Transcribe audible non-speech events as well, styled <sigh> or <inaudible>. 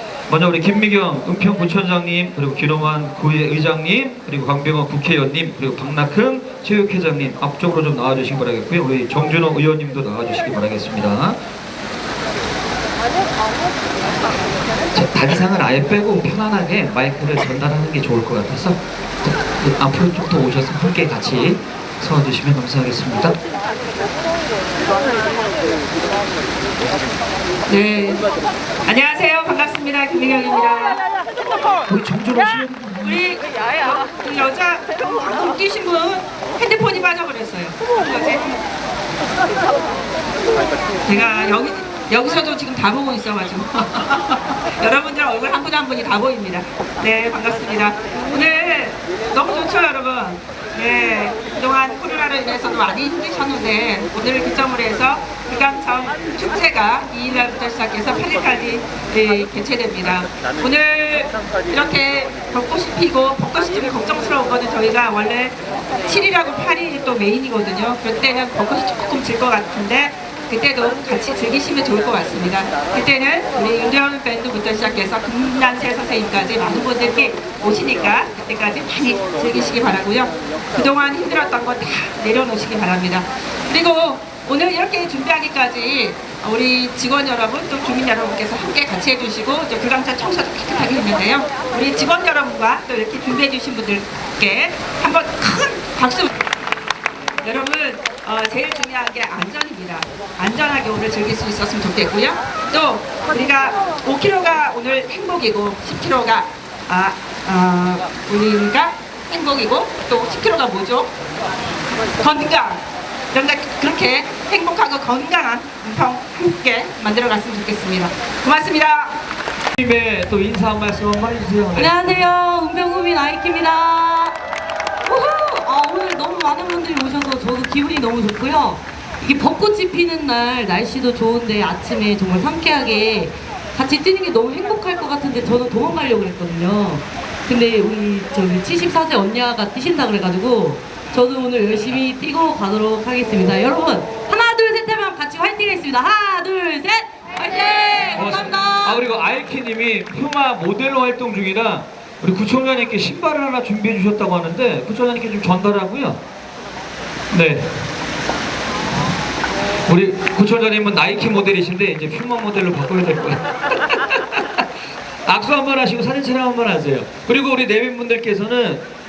먼저 우리 김미경 은평구청장님 그리고 기동환 구의 의장님 그리고 강병호 국회의원님 그리고 박낙흠 체육회장님 앞쪽으로 좀 나와주시기 바라겠고요. 우리 정준호 의원님도 나와주시기 바라겠습니다. 자, 단상을 아예 빼고 편안하게 마이크를 전달하는 게 좋을 것 같아서 앞으로 좀 더 오셔서 함께 같이 서주시면 감사하겠습니다. 네. 안녕하세요. 반갑습니다. 김민경입니다. 우리 정준호 씨 우리 그 여자 웃기신 분 핸드폰이 빠져버렸어요. 어제 제가 여기 여기서도 지금 다 보고 있어가지고 <laughs> 여러분들 얼굴 한 분 한 분이 다 보입니다. 네 반갑습니다. 오늘 너무 좋죠 여러분. 네 그동안 코로나로 인해서도 많이 힘드셨는데 오늘을 기점으로 해서 기강청 축제가 2일날부터 시작해서 8일까지 네, 개최됩니다. 오늘 이렇게 벚꽃이 피고 벚꽃이 좀 걱정스러운 거는 저희가 원래 7일하고 8일이 또 메인이거든요. 그때는 벚꽃이 조금 질 것 같은데 그때도 같이 즐기시면 좋을 것 같습니다. 그때는 우리 윤대원 밴드부터 시작해서 금난세 선생님까지 많은 분들께 오시니까 그때까지 많이 즐기시기 바라고요. 그동안 힘들었던 거 다 내려놓으시기 바랍니다. 그리고 오늘 이렇게 준비하기까지 우리 직원 여러분 또 주민 여러분께서 함께 같이 해주시고 또 교감차 청소도 깨끗하게 했는데요. 우리 직원 여러분과 또 이렇게 준비해 주신 분들께 한번 큰 박수 여러분 어, 제일 중요한 게 안전입니다. 안전하게 오늘 즐길 수 있었으면 좋겠고요. 또 우리가 5km가 오늘 행복이고 10km가 아, 어, 우리가 행복이고 또 10km가 뭐죠? 건강. 그런데 그렇게 행복하고 건강한 은평 함께 만들어갔으면 좋겠습니다. 고맙습니다. 님의 또 인사 한 말씀 한번 해주세요. 네. 안녕하세요. 은평구민 아이키입니다. 많은 분들이 오셔서 저도 기분이 너무 좋고요. 이게 벚꽃이 피는 날 날씨도 좋은데 아침에 정말 상쾌하게 같이 뛰는 게 너무 행복할 것 같은데 저는 도망가려고 그랬거든요. 근데 우리 저기 74세 언니가 뛰신다 그래가지고 저도 오늘 열심히 뛰고 가도록 하겠습니다. 여러분 하나 둘 셋 하면 같이 화이팅 하겠습니다. 하나 둘 셋! 화이팅! 감사합니다. 아 그리고 아이키님이 퓨마 모델로 활동 중이라 우리 구청장님께 신발을 하나 준비해 주셨다고 하는데 구청장님께 좀 전달하고요. 네. 우리 구청장님은 나이키 모델이신데 이제 퓨마 모델로 바꿔야 될 거예요. <laughs> 악수 한 번 하시고 사진 촬영 한 번 하세요. 그리고 우리 내빈 분들께서는